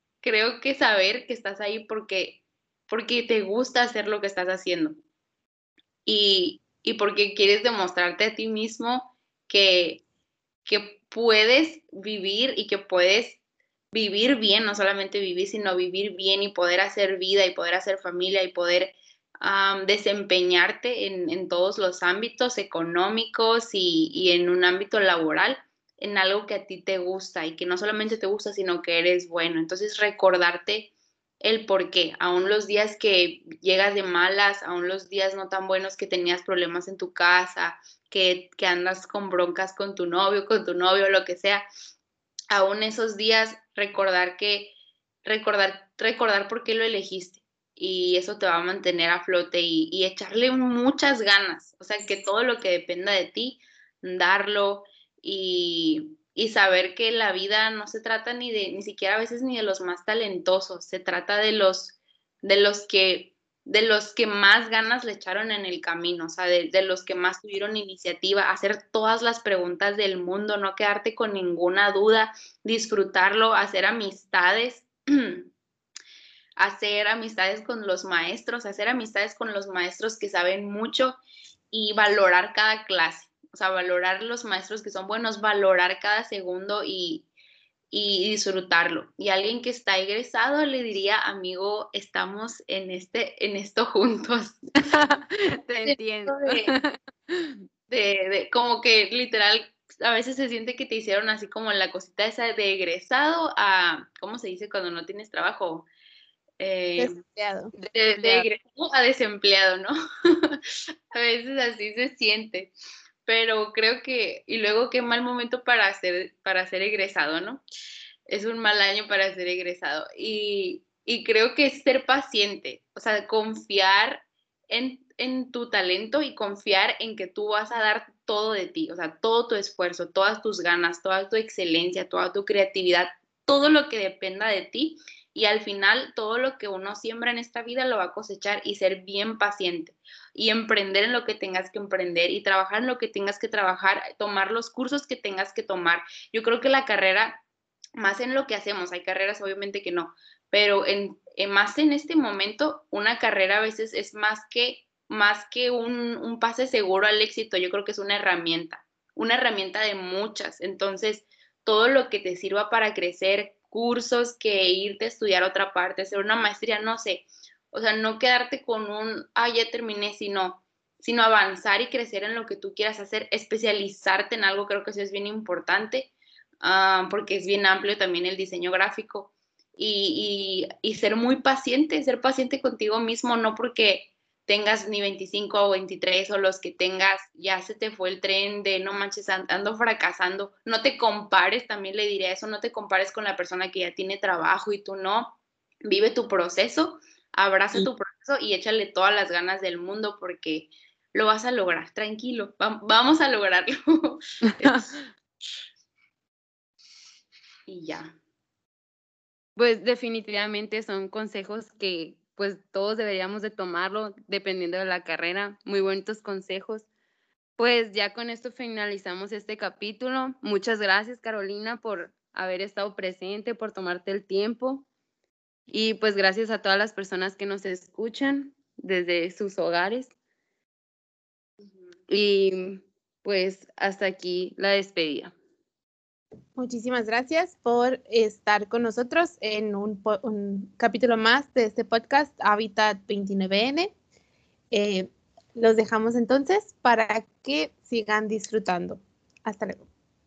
creo que saber que estás ahí porque, porque te gusta hacer lo que estás haciendo y, y porque quieres demostrarte a ti mismo que, que puedes vivir y que puedes vivir bien, no solamente vivir, sino vivir bien y poder hacer vida y poder hacer familia y poder desempeñarte en, todos los ámbitos económicos y, y, en un ámbito laboral, en algo que a ti te gusta y que no solamente te gusta, sino que eres bueno. Entonces, recordarte el por qué, aún los días que llegas de malas, aún los días no tan buenos que tenías problemas en tu casa, que, andas con broncas con tu novio, con tu novio, lo que sea, aún esos días recordar que, recordar, recordar por qué lo elegiste. Y eso te va a mantener a flote y, y, echarle muchas ganas, o sea, que todo lo que dependa de ti, darlo y, y, saber que la vida no se trata ni de, ni siquiera a veces ni de los más talentosos, se trata de los, de los que de los que más ganas le echaron en el camino, o sea, de, los que más tuvieron iniciativa, hacer todas las preguntas del mundo, no quedarte con ninguna duda, disfrutarlo, hacer amistades, hacer amistades con los maestros, hacer amistades con los maestros que saben mucho y valorar cada clase, o sea, valorar los maestros que son buenos, valorar cada segundo y, y disfrutarlo. Y alguien que está egresado le diría, amigo, estamos en, este, en esto juntos. Te entiendo. De, como que literal, a veces se siente que te hicieron así como la cosita esa de egresado a, ¿cómo se dice cuando no tienes trabajo? Eh, desempleado. De, de egresado a desempleado, ¿no? a veces así se siente pero creo que, y luego qué mal momento para ser, para ser egresado, ¿no? Es un mal año para ser egresado. Y, y creo que es ser paciente, o sea, confiar en, en, tu talento y confiar en que tú vas a dar todo de ti, o sea, todo tu esfuerzo, todas tus ganas, toda tu excelencia, toda tu creatividad, todo lo que dependa de ti. Y al final, todo lo que uno siembra en esta vida lo va a cosechar y ser bien paciente y emprender en lo que tengas que emprender y trabajar en lo que tengas que trabajar, tomar los cursos que tengas que tomar. Yo creo que la carrera, más en lo que hacemos, hay carreras obviamente que no, pero en, más en este momento, una carrera a veces es más que, más que un, un pase seguro al éxito, yo creo que es una herramienta, una herramienta de muchas. Entonces, todo lo que te sirva para crecer, cursos, que irte a estudiar otra parte, hacer una maestría, no sé, o sea, no quedarte con un, ah, ya terminé, sino, sino avanzar y crecer en lo que tú quieras hacer, especializarte en algo, creo que eso es bien importante, ah, porque es bien amplio también el diseño gráfico. y, y, ser muy paciente, ser paciente contigo mismo, no porque tengas ni 25 o 23 o los que tengas, ya se te fue el tren de no manches, ando fracasando. No te compares, también le diré eso, no te compares con la persona que ya tiene trabajo y tú no. Vive tu proceso, abraza tu proceso y échale todas las ganas del mundo porque lo vas a lograr, tranquilo, vamos a lograrlo. y ya. Pues definitivamente son consejos que pues todos deberíamos de tomarlo dependiendo de la carrera. Muy bonitos consejos. Pues ya con esto finalizamos este capítulo. Muchas gracias Carolina por haber estado presente, por tomarte el tiempo. Y pues gracias a todas las personas que nos escuchan desde sus hogares. Y pues hasta aquí la despedida. Muchísimas gracias por estar con nosotros en un, capítulo más de este podcast Habitat 29N. Eh, los dejamos entonces para que sigan disfrutando. Hasta luego.